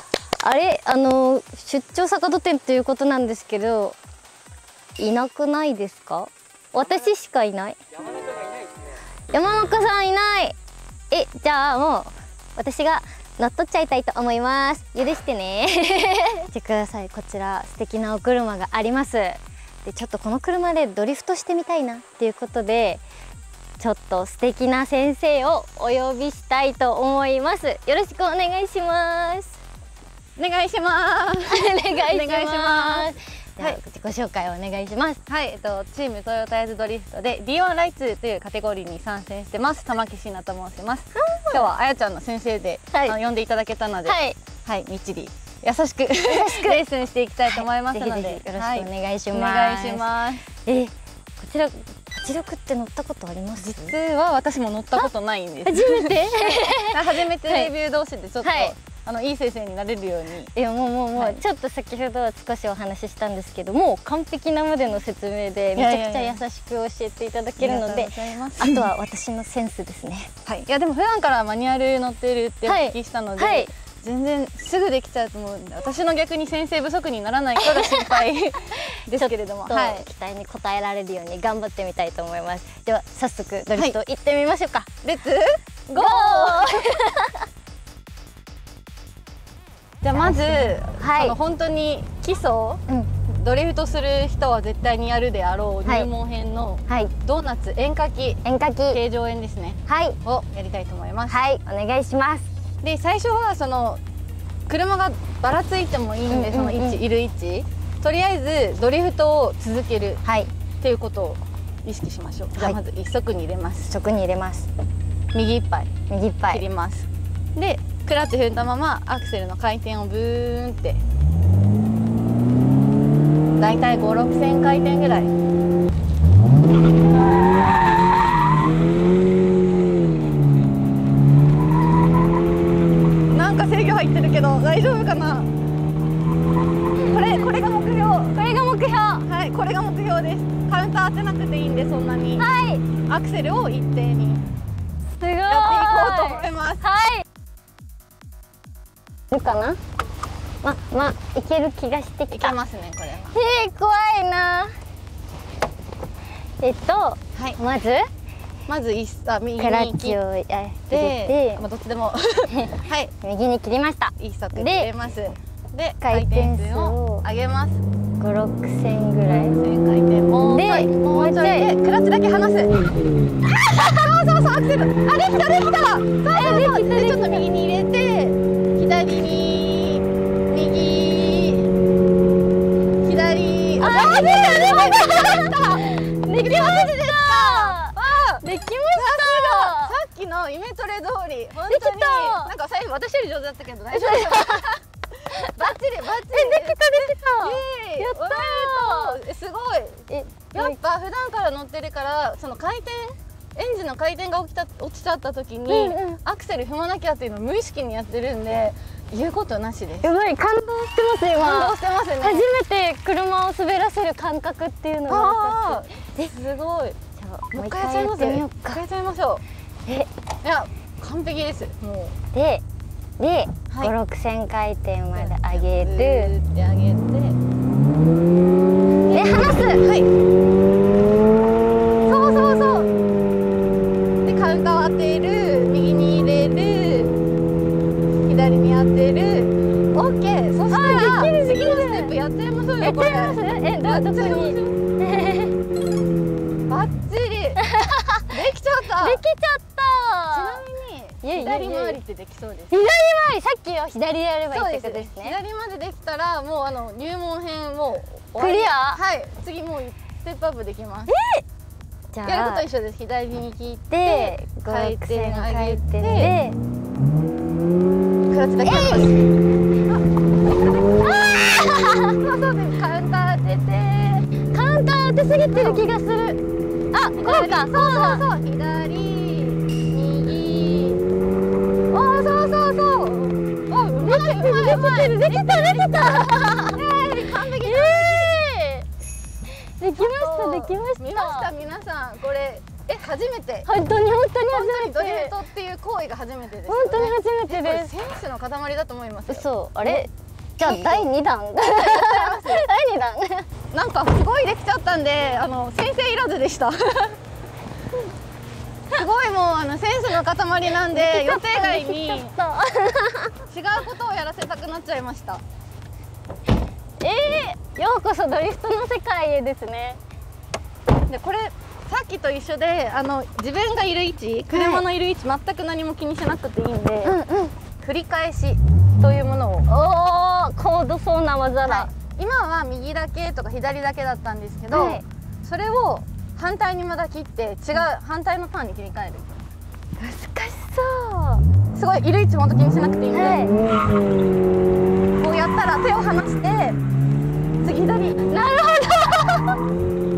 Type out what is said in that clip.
あれあの出張坂戸店ということなんですけどいなくないですか？私しかいない？山中さんいない。えじゃあもう私が乗っ取っちゃいたいと思います。許してね。見てください。こちら素敵なお車があります。でちょっとこの車でドリフトしてみたいなっていうことでちょっと素敵な先生をお呼びしたいと思います。よろしくお願いします。お願いします。お願いしお願いしま ます。では自己紹介をお願いします。はい、えっと、チームトヨタイズドリフトで D1 ライツというカテゴリーに参戦してます。玉木椎名と申します。今日はあやちゃんの先生で、はい。あの呼んでいただけたのでは、はいいみっちり優しくレッスンしていきたいと思いますので、ぜひぜひよろしくおい願いしおます、願いします。えこちら実力って乗ったことあります？実は私も乗ったことないんです。初めて？初めてレビュー同士でちょっと、はい。あのいい先生になれるように。いやもうもうもう、はい。ちょっと先ほど少しお話ししたんですけどもう完璧なまでの説明でめちゃくちゃ優しく教えていただけるのであとは私のセンスですね。はい、いやでも普段からマニュアル乗ってるってお聞きしたので、はい全然すぐできちゃうと思うんで私の逆に先生不足にならないかが心配 ですけれどもはい。と期待に応えられるように頑張ってみたいと思います。では早速ドリフト行ってみましょうか、レッツゴー！じゃあまず、はい。あの本当に基礎うん。ドリフトする人は絶対にやるであろうはい。入門編のはい。ドーナツ円かき。円かき。はい形状円ですね。をやりたいと思います、はい。お願いしますで最初はその車がばらついてもいいんで、その位置いる位置。とりあえずドリフトを続ける。はい。っていうことを意識しましょう、じゃあまず一足に入れます。直に入れます。右いっぱい右いっぱい切ります、でクラッチ踏んだままアクセルの回転をブーンって。だいたい56千回転ぐらいけど大丈夫かな？これこれが目標。これが目標。ははいこれが目標です。カウンター当てなくていいんでそんなに。い。アクセルを一定に。すごい。やっていこうと思います。はい。いるかな？ままいける気がしてきた。いけますねこれは。えー、怖いな。えっとはい。まず？まず一あ右に切っッチを入れてまあどっちでもはい右に切りました一足で入れますで回転回転数を上げます56千ぐらい回転もうちょいでもうちょいでクラッチだけ離すそうそうそうアクセルあできたできたそうそうそうでちょっと右に入れて左に右左あできたできたできたできましたできました。さっきのイメトレ通り。本当に。なんか最後私より上手だったけど大丈夫。バッチリバッチリ。できたできた。やったー。すごい。えやっぱ普段から乗ってるからその回転エンジンの回転が起きた落ちちゃった時に、うんうん。アクセル踏まなきゃっていうのを無意識にやってるんで言うことなしです。やばい感動してます今。感動してますね初めて車を滑らせる感覚っていうのがすごいもう一回やっちゃいますよう回やっちゃいましょえ。ういや完璧です。もう。でで、はい。五六千回転まで上げる。って上げて。で離す。はい。そうそうそう。でカウンターを当てる。右に入れる。左に当てる。オッケー。そしたらあできるできる。次のステップやっちゃいましょうよやっちゃいます。えどどこに？ちゃった。できちゃっちたなみにいえいえいえ。左回りってできそうです左回りさっきは左でやればいいってことですね。左までできたらもうあの入門編もうクリア？はい。次もうステップアップできます。じゃやるこあと一緒です。左に切っでて五回転上げてでクラッチだけ離すそうすカウンター当ててカウンター当てすぎてる気がするあこうかそうだそうそう左まいうまいできたできたえー完璧えーできましたできました。見ました皆さん。これえ初めて。本当に本当に本当にドートっていう行為が初めてですよ本ね当に初めてです。センスの塊だと思いますよ。嘘あれ？じゃあ第二弾。第二弾。なんかすごいできちゃったんであの先生いらずでしたの塊なんで 予定外に。違うことをやらせたくなっちゃいました。えー、ようこそドリフトの世界へですね。でこれさっきと一緒であの自分がいる位置車のいる位置、全く何も気にしなくていいんで、うんうん。繰り返しというものを、おお高度そうな技だ、はい。今は右だけとか左だけだったんですけど、はい。それを反対にまだ切って違う反対のターンに切り替える難しそう。すごいいる位置も気にしなくていいんで、はい。こうやったら手を離して次左。なるほ